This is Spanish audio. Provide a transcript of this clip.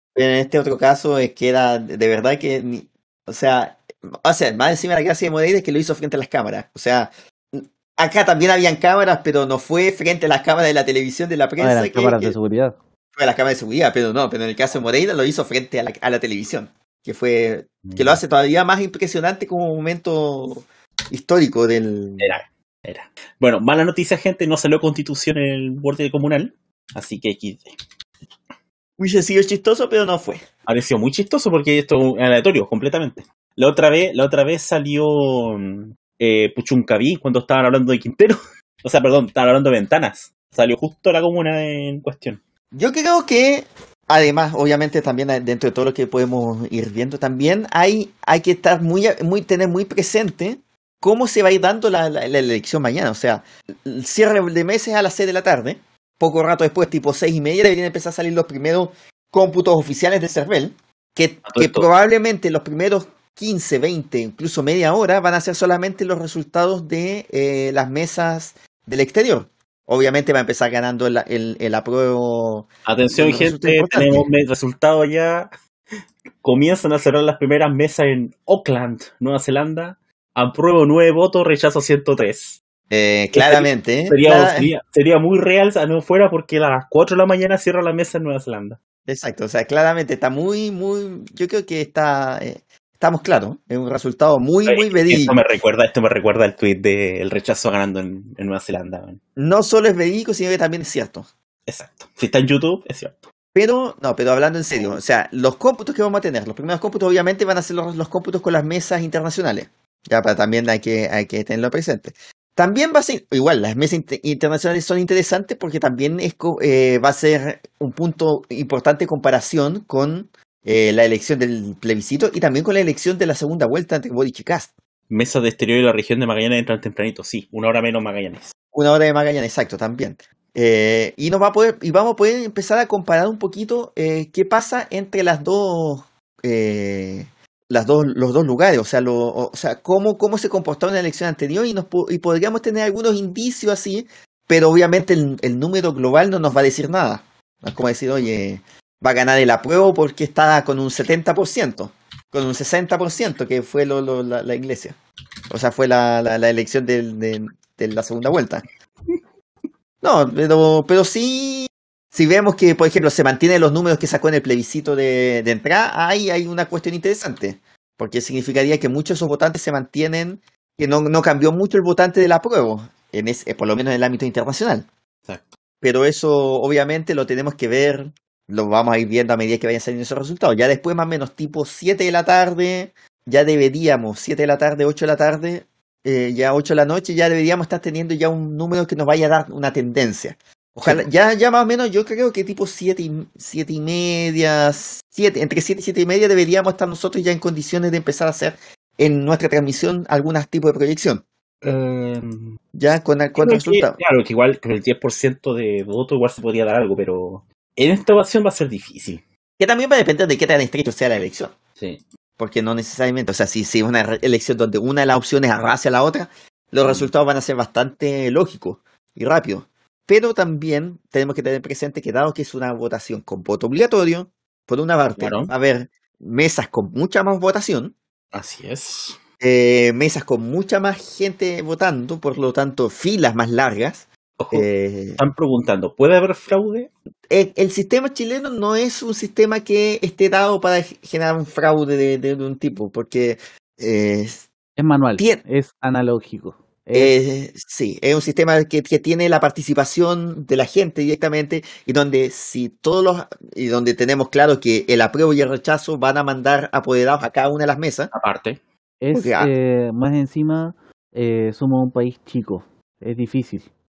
en este otro caso, es que era de de verdad que, ni- o sea, o sea, más encima la gracia de Moreira es que lo hizo frente a las cámaras. O sea, mm, acá también habían cámaras, pero no fue frente a las cámaras de la televisión, de la Ah, prensa, eran que, cámaras que- de seguridad. fue a las cámaras de seguridad, pero no, pero en el caso de Moreira lo hizo frente a la, a la televisión, que fue que lo hace todavía más impresionante como un momento histórico del... Era, era. Bueno, mala noticia, gente, no salió constitución en el borde comunal. Así que aquí Hubiese sido chistoso, pero no fue. ha sido muy chistoso porque esto es aleatorio completamente. La otra vez, la otra vez salió mm, eh, Puchuncaví cuando estaban hablando de Quintero. O sea, perdón, estaban hablando de ventanas. Salió justo la comuna en cuestión. Yo creo que, además, obviamente también dentro de todo lo que podemos ir viendo, también hay, hay que estar muy, muy, tener muy presente cómo se va a ir dando la, la- la elección mañana. O sea, el cierre de meses a las 6 de la tarde, poco rato después, tipo seis y media, deberían empezar a salir los primeros cómputos oficiales de CERVEL, que, A todo que esto. probablemente los primeros 15, 20, incluso media hora, van a ser solamente los resultados de eh, las mesas del exterior. Obviamente va a empezar ganando el, el, el apruebo Atención, Bueno, resulta gente, importante. tenemos el resultado ya. Comienzan a cerrar las primeras mesas en Auckland, Nueva Zelanda. Apruebo 9 votos, rechazo 103. Eh, claramente. ¿eh? Este Sería, Clara- sería, sería muy real si no fuera porque a las 4 de la mañana cierra la mesa en Nueva Zelanda. Exacto, o sea, claramente está muy, muy. Yo creo que está. eh, estamos claros, es un resultado muy, muy Esto me verídico. recuerda, esto me recuerda el tweet de El rechazo ganando en, en Nueva Zelanda. man. No solo es verídico, sino que también es cierto. Exacto. Si está en YouTube, es cierto. Pero, no, pero hablando en serio, o sea, los cómputos que vamos a tener, los primeros cómputos obviamente van a ser los, los cómputos con las mesas internacionales. Ya, para también hay que, hay que tenerlo presente. También va a ser, igual, las mesas inter- internacionales son interesantes porque también es, co- eh, va a ser un punto importante de comparación con eh, la elección del plebiscito y también con la elección de la segunda vuelta entre Boric y Kast. Mesa de exterior y la región de Magallanes entran tempranito, sí. Una hora menos Magallanes. Una hora de Magallanes, exacto, también. Eh, y nos va a poder, y vamos a poder empezar a comparar un poquito eh, qué pasa entre las dos, eh, las dos, los dos lugares, o sea, lo, o sea, cómo, cómo se comportó en la elección anterior y nos po- y podríamos tener algunos indicios así, pero obviamente el, el número global no nos va a decir nada. No es como decir, oye, va a ganar el apruebo porque está con un 70%, con un 60% que fue lo- lo- la, la iglesia. O sea, fue la, la, la elección del- de, de la segunda vuelta. No, pero, pero sí, si vemos que, por ejemplo, se mantienen los números que sacó en el plebiscito de, de entrada, ahí hay una cuestión interesante, porque significaría que muchos de esos votantes se mantienen, que no, no cambió mucho el votante del apruebo, en ese- por lo menos en el ámbito internacional. Exacto. Pero eso obviamente lo tenemos que ver, lo vamos a ir viendo a medida que vayan saliendo esos resultados. Ya después, más o menos tipo 7 de la tarde, ya deberíamos, 7 de la tarde, 8 de la tarde, eh, ya 8 de la noche, ya deberíamos estar teniendo ya un número que nos vaya a dar una tendencia. Ojalá, ya, ya más o menos, yo creo que tipo 7 y, siete y media, siete, entre 7 y 7 y media deberíamos estar nosotros ya en condiciones de empezar a hacer en nuestra transmisión algún tipo de proyección, ya con, con Creo Mm. que- resultados. claro, que igual con el 10% de voto igual se podría dar algo, pero en esta ocasión va a ser difícil. Que también va a depender de qué tan estrecho sea la elección. Sí. Porque no necesariamente, o sea, si si es una re- elección donde una de las opciones arrasa a la otra, los resultados van a ser bastante lógicos y rápidos. Pero también tenemos que tener presente que dado que es una votación con voto obligatorio, por una parte Claro. va a haber mesas con mucha más votación, Así es. eh, mesas con mucha más gente votando, por lo tanto filas más largas. Ojo, eh, están preguntando, ¿puede haber fraude? el, el sistema chileno no es un sistema que esté dado para ge- generar un fraude de, de- de un tipo, porque eh, Es manual, Tien- es analógico. Es, eh, sí, es un sistema que, que tiene la participación de la gente directamente y donde si todos los y donde tenemos claro que el apruebo y el rechazo van a mandar apoderados a cada una de las mesas. Aparte. es, porque, ah. eh, más encima, eh, somos un país chico. Es difícil.